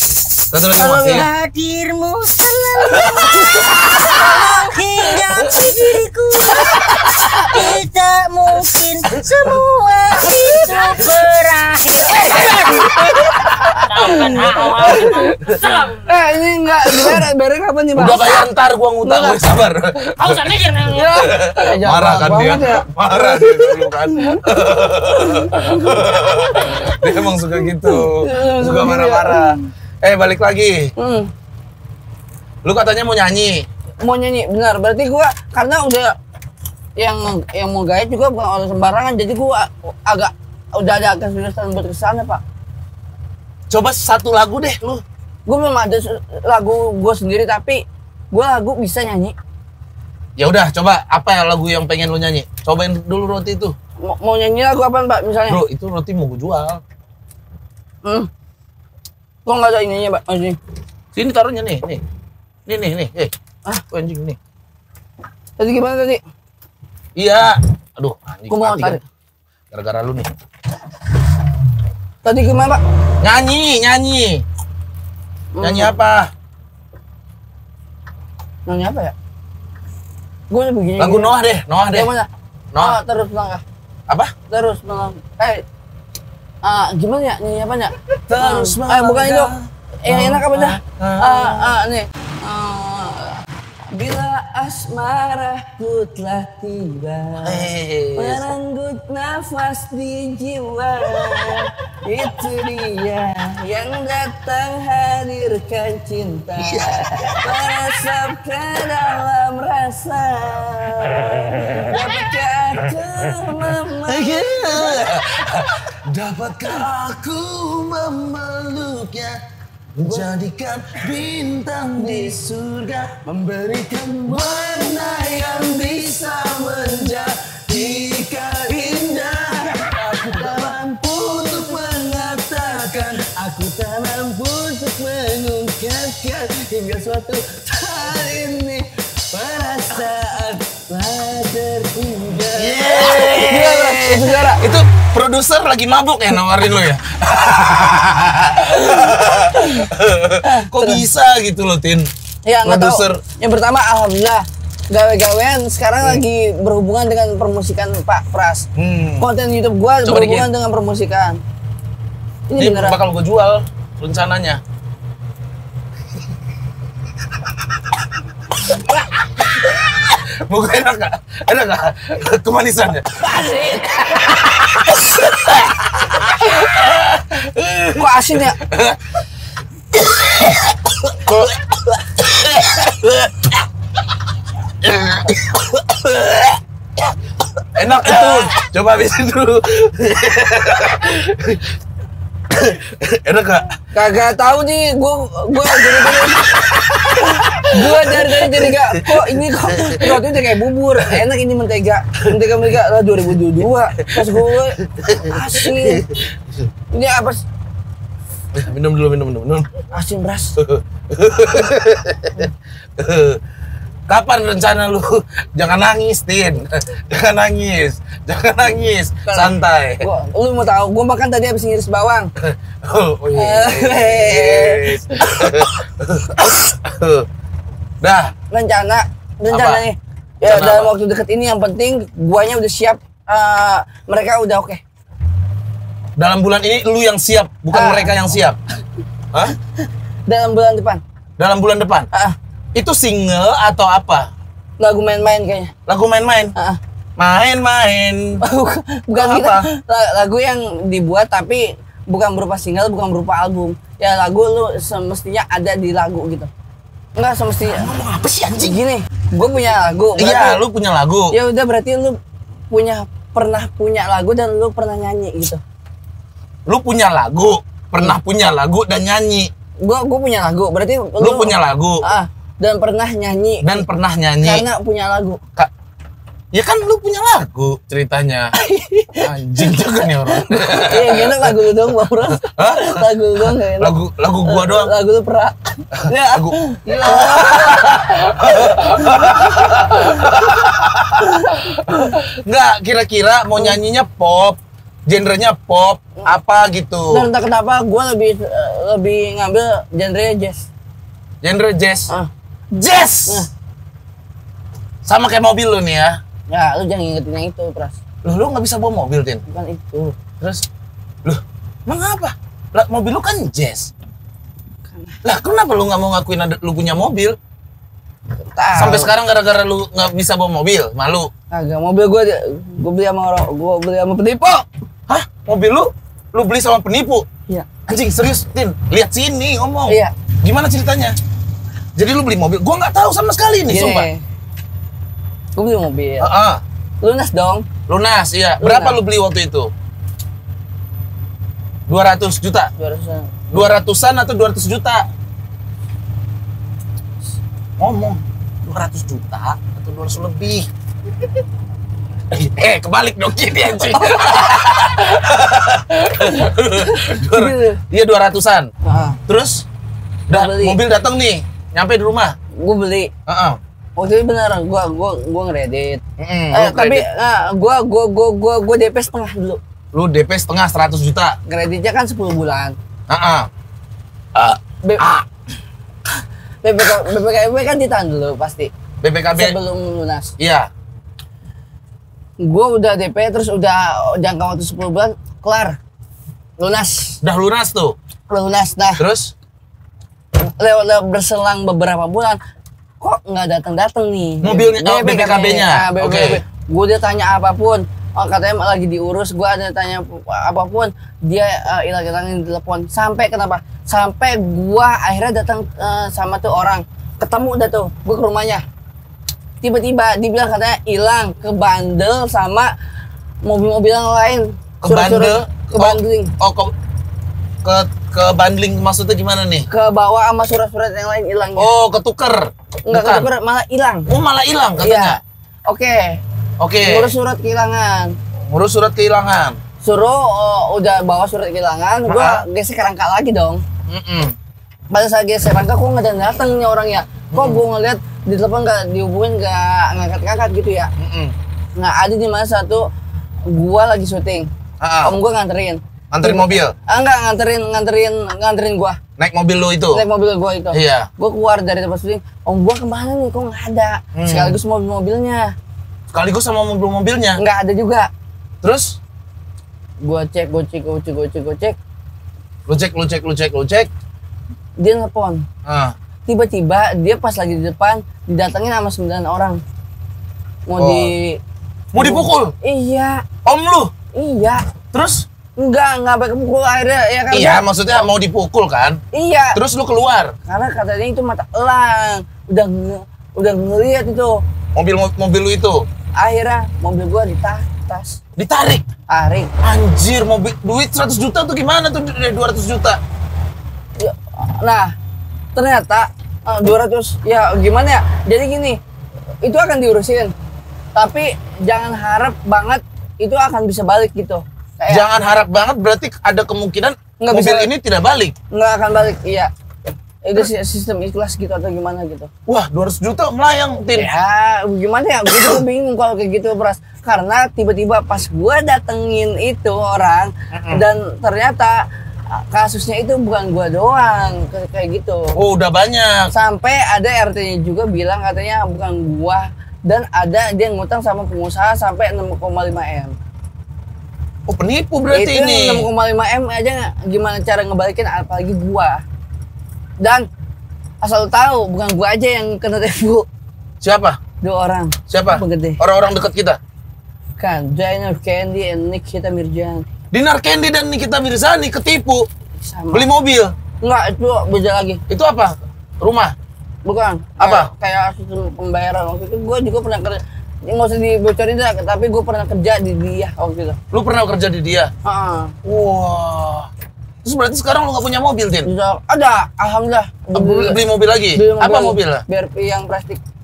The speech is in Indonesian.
Satu lagu, Mas. Iya. Hadirmu selalu hingga diriku tidak mungkin semua itu berakhir. Eh, ini enggak dibayar, bayar kapan nih, Bang? Udah bayar ntar gua ngutang, gue sabar. Kau sana aja. Neng. Ya. Jangan Marah kan dia. ya. Marah dia dulu kan. dia emang suka gitu. Suka marah-marah. Eh, balik lagi. Hmm. Lu katanya mau nyanyi. Mau nyanyi, benar. Berarti gua karena udah yang yang mau gaya juga bukan orang sembarangan, jadi gua agak udah ada keseriusan buat ke sana, Pak. Coba satu lagu deh lu. Gue belum ada lagu gue sendiri tapi gue lagu bisa nyanyi. Ya udah, coba apa ya lagu yang pengen lu nyanyi? Cobain dulu roti itu. Mau, mau nyanyi lagu apa Pak misalnya? Bro, itu roti mau gue jual. Hmm. Kok nggak ada ininya Pak? Masih. Sini taruhnya nih, nih. Nih, nih, nih. Eh, ah, anjing nih. Tadi gimana tadi? Iya. Aduh, anjing Gua mau kan. tarik. Gara-gara lu nih. Tadi gimana Pak? Nyanyi, nyanyi. Hmm. Nyanyi apa? Nyanyi apa ya? Gue begini. Lagu Noah deh, Noah deh. Noah. Oh, terus melangkah. Apa? Terus melangkah. Eh, ah gimana ya? Nyanyi apa ya? Terus Ah, eh, bukan itu. Yang enak apa dah? Ah, Ah, ah, nih. Ah, bila asmaraku telah tiba. Eh, Merenggut nafas di jiwa Itu dia yang datang hadirkan cinta Meresap ke dalam rasa Dapatkah aku memeluk Dapatkah aku memeluknya? Menjadikan bintang di surga Memberikan warna yang bisa menjadikan indah. Aku tak mampu untuk mengatakan Aku tak mampu untuk mengungkapkan Hingga suatu hari ini Perasaan telah terhingga Gila, itu suara Itu produser lagi mabuk ya nawarin lo ya? Kok bisa gitu loh Tin? Ya nggak tahu. Yang pertama alhamdulillah gawe-gawean sekarang lagi berhubungan dengan permusikan Pak Pras. Hmm. Konten YouTube gua Coba berhubungan dikit. dengan permusikan. Ini, Ini beneran. bakal gue jual rencananya. Mau enak gak? Enak gak? Kemanisannya? Kok asin ya? Enak itu. Coba habisin dulu. Enak gak? Kagak tahu nih, gua gua jadi gua dari tadi jadi gak kok ini kok roti udah kayak bubur enak ini mentega mentega mentega lah 2022 pas gua asin ini apa sih? Minum dulu, minum, minum, minum. asin beras Kapan rencana lu? Jangan nangis, Tin. Jangan nangis. Jangan nangis. Santai. gua lu mau tahu gua makan tadi habis ngiris bawang Oh, oh, yes. Dah, rencana rencana Apa? nih ya Rencana dalam apa? waktu deket ini yang penting guanya udah siap eh, mereka udah oke dalam bulan ini lu yang siap, bukan Ah. mereka yang siap. Hah? dalam bulan depan Dalam bulan depan. ah Itu single atau apa? lagu main-main kayaknya Lagu main-main. ah Main-main. bukan Apa? kita la- lagu yang dibuat tapi bukan berupa single bukan berupa album ya lagu lu semestinya ada di lagu gitu enggak semestinya Ngomong apa sih anjing? gini gue punya lagu Iya, lu punya lagu. ya udah berarti lu punya pernah punya lagu dan lu pernah nyanyi gitu Lu punya lagu, pernah punya lagu dan nyanyi. gua gua punya lagu berarti Lu punya lagu ah dan pernah nyanyi dan pernah nyanyi. karena punya lagu Ka- Ya kan lu punya lagu ceritanya. Anjing juga nih orang. iya enak lagu lu dong bang Bros lagu lu dong gak enak lagu lagu gua doang. lagu lu perak ya Lagu. Enggak, kira-kira mau nyanyinya pop, genrenya pop, apa gitu. dan entah kenapa gua lebih eh, lebih ngambil genre jazz Genre jazz. ah Jazz. Nah. Sama kayak mobil lu nih ya. ya lu jangan ingetin yang itu pras Lu lu nggak bisa bawa mobil, Tin. bukan itu Terus lu emang apa? Lah, mobil lu kan jazz. Lah, kenapa lu nggak mau ngakuin ada lu punya mobil? Tahu. Sampai sekarang gara-gara lu nggak bisa bawa mobil, malu. agak mobil gua gua beli sama orang gua beli sama penipu Hah? Mobil lu? Lu beli sama penipu? iya Anjing serius, Tin. Lihat sini ngomong. Iya. Gimana ceritanya? Jadi lu beli mobil? Gua nggak tahu sama sekali nih, sumpah. gini gua beli mobil Heeh. lunas dong Lunas, iya. Lunas. Berapa lu beli waktu itu? 200 juta. 200 200-an atau 200 juta? Ngomong. 200 juta atau 200 lebih? eh, kebalik dong gini anjing. Dua- Iya 200-an. Heeh. Terus dah Beli. mobil datang nih, nyampe di rumah. gua beli Heeh. waktu itu bener gua gua gua ngeredit eh, lu tapi gua gua gua gua gua DP setengah dulu lu DP setengah 100 juta. kreditnya kan 10 bulan Heeh. B Ah, BPK BPKB kan ditahan dulu pasti BPKB. sebelum lunas Iya. gua udah DP terus udah jangka waktu 10 bulan kelar lunas Udah lunas tuh. lunas nah Terus lewat, lewat berselang beberapa bulan kok nggak datang datang nih? Mobilnya- oh, BPKB-nya. Ah, BPKB. Oke. gue udah tanya apa pun. Oh, katanya lagi diurus gue ada tanya apa pun dia uh, hilang hilangin telepon. Sampai kenapa? Sampai gua akhirnya datang eh, sama tuh orang. Ketemu udah tuh gue ke rumahnya. Tiba-tiba dibilang katanya hilang ke bandel sama mobil-mobil yang lain. Ke bandel ke bandling oh, oh, ke ke ke bundling maksudnya gimana nih ke bawah sama surat-surat yang lain hilangnya oh ketuker Enggak Bukan. ketuker, malah hilang. oh malah hilang Iya. katanya Oke. oke Ngurus surat kehilangan. ngurus surat kehilangan Suruh oh, udah bawa surat kehilangan, gua geser rangka lagi dong. Mm-mm. Pada saat geser rangka kok nggak datang nih orangnya. Kok gua ngeliat di telepon nggak dihubungin nggak ngangkat-ngangkat gitu ya. Mm-mm. Nah ada di mana satu gua lagi syuting. Ah, Om gua nganterin. Anterin mobil Ah enggak nganterin nganterin nganterin gua. naik mobil lu itu Naik mobil gua itu. iya Gua keluar dari tempat syuting. Om gua ke mana nih? Kok nggak ada? Hmm. Sekaligus mobil-mobilnya sekaligus sama mobil-mobilnya nggak ada juga. terus Gua cek, gua cek, gua cek, gua cek, gua cek. lu cek lu cek lu cek lu cek dia nelpon ah tiba-tiba dia pas lagi di depan didatengin sama sembilan orang mau Oh. di mau dipukul iya om lu iya terus enggak enggak sampai kepukul akhirnya ya kan iya maksudnya mau dipukul kan iya terus lu keluar karena katanya itu mata elang udah nge- udah ngeliat itu Mobil mobil lu itu Akhirnya mobil gua ditas, ditarik. tarik. Anjir, mobil duit 100 juta tuh gimana tuh dari 200 juta? Ya, Nah, ternyata eh, 200 ya gimana ya? Jadi gini, itu akan diurusin. Tapi jangan harap banget itu akan bisa balik gitu. Kayak Jangan harap banget berarti ada kemungkinan Nggak mobil bisa- ini tidak balik. nggak akan balik. Iya. Itu si- sistem ikhlas gitu atau gimana gitu. Wah, 200 juta melayang, Tin. Ya, gimana ya? Gue juga bingung kalau kayak gitu, Pras. Karena tiba-tiba pas gue datengin itu orang dan ternyata kasusnya itu bukan gua doang kayak- kayak gitu. Oh, udah banyak. Sampai ada RT-nya juga bilang katanya bukan gua dan ada dia ngutang sama pengusaha sampai 6,5 M. Oh, penipu berarti itu ini. 6,5 M aja gimana cara ngebalikin apalagi gua. Dan asal tahu bukan gua aja yang kena tipu. Siapa? Dua orang. Siapa? Orang-orang dekat kita. Kan, Jainer Candy and Nikita Mirjan. Dinar Candy dan Nikita Mirzani ketipu Sama. beli mobil. Enggak, itu beda lagi. Itu apa? Rumah. Bukan. Apa? Kayak, kayak pembayaran waktu itu gue juga pernah kerja. Ini nggak usah dibocorin dah, tapi gue pernah kerja di dia waktu itu. Lu pernah kerja di dia? Heeh. Wah. Terus berarti sekarang lu gak punya mobil, Tin? Ada, alhamdulillah. Ah, Beli, beli mobil lagi? Beli Apa lagi. mobil? BRP yang plastik.